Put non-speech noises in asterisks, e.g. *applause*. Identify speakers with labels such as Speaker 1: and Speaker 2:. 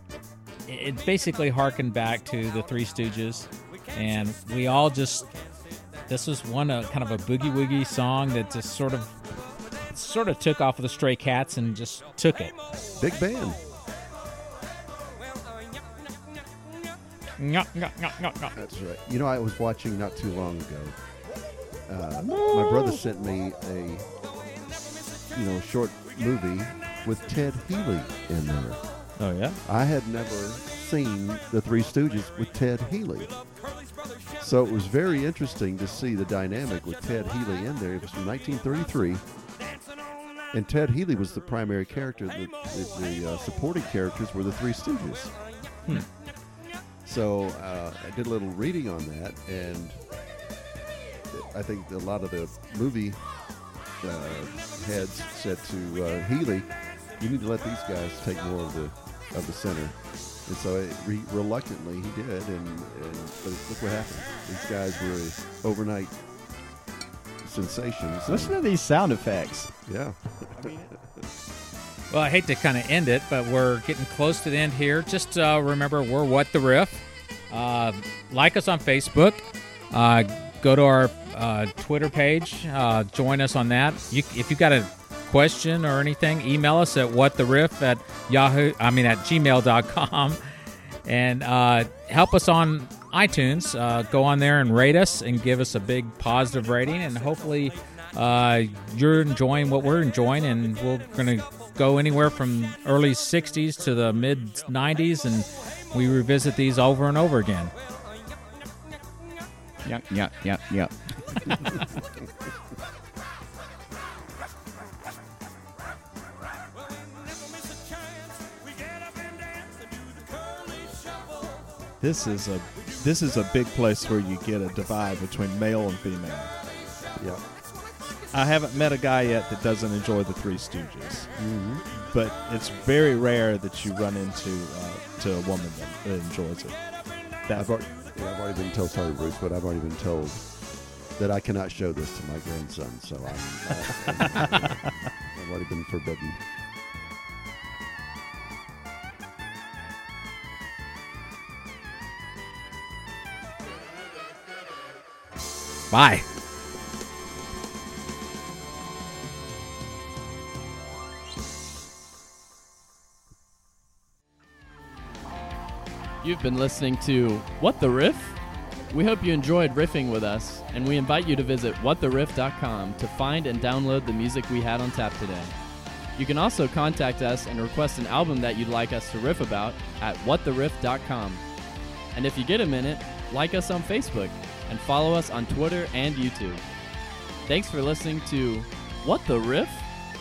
Speaker 1: it basically harkened back to the Three Stooges, and we all just this was one uh, kind of a boogie woogie song that just sort of sort of took off of the Stray Cats and just took it.
Speaker 2: Big band.
Speaker 1: Nyah, nyah, nyah, nyah, nyah.
Speaker 2: That's right. You know, I was watching not too long ago. Uh, my brother sent me a, you know, short movie with Ted Healy in there.
Speaker 3: Oh yeah.
Speaker 2: I had never seen the Three Stooges with Ted Healy. So it was very interesting to see the dynamic with Ted Healy in there. It was from 1933. and Ted Healy was the primary character. The, the, the uh, supporting characters were the Three Stooges.
Speaker 3: Hmm.
Speaker 2: So uh, I did a little reading on that, and I think a lot of the movie uh, heads said to uh, Healy, "You need to let these guys take more of the of the center." And so it, re- reluctantly he did, and, and but look what happened. These guys were overnight sensations.
Speaker 4: Listen to these sound effects.
Speaker 2: yeah.
Speaker 1: Well, I hate to kind of end it, but we're getting close to the end here. Just uh, remember, we're What the Riff. Uh, like us on Facebook. Uh, go to our uh, Twitter page. Uh, join us on that. You, if you've got a question or anything, email us at whattheriff at yahoo. I mean at gmail.com, and uh, help us on iTunes. Uh, go on there and rate us and give us a big positive rating, and hopefully uh, you're enjoying what we're enjoying, and we're gonna go anywhere from early 60s to the mid 90s, and we revisit these over and over again.
Speaker 4: Yep, yep, yep, yep.
Speaker 3: This is a this is a big place where you get a divide between male and female.
Speaker 2: Yeah.
Speaker 3: I haven't met a guy yet that doesn't enjoy the Three Stooges,
Speaker 2: hmm
Speaker 3: but it's very rare that you run into uh, to a woman that, enjoys it. That
Speaker 2: I've already, yeah, I've already been told, sorry, Bruce, but I've already been told that I cannot show this to my grandson. So I'm, uh, *laughs* I've already been forbidden.
Speaker 1: Bye.
Speaker 5: You've been listening to What the Riff? We hope you enjoyed riffing with us, and we invite you to visit whattheriff.com to find and download the music we had on tap today. You can also contact us and request an album that you'd like us to riff about at whattheriff.com. And if you get a minute, like us on Facebook and follow us on Twitter and YouTube. Thanks for listening to What the Riff?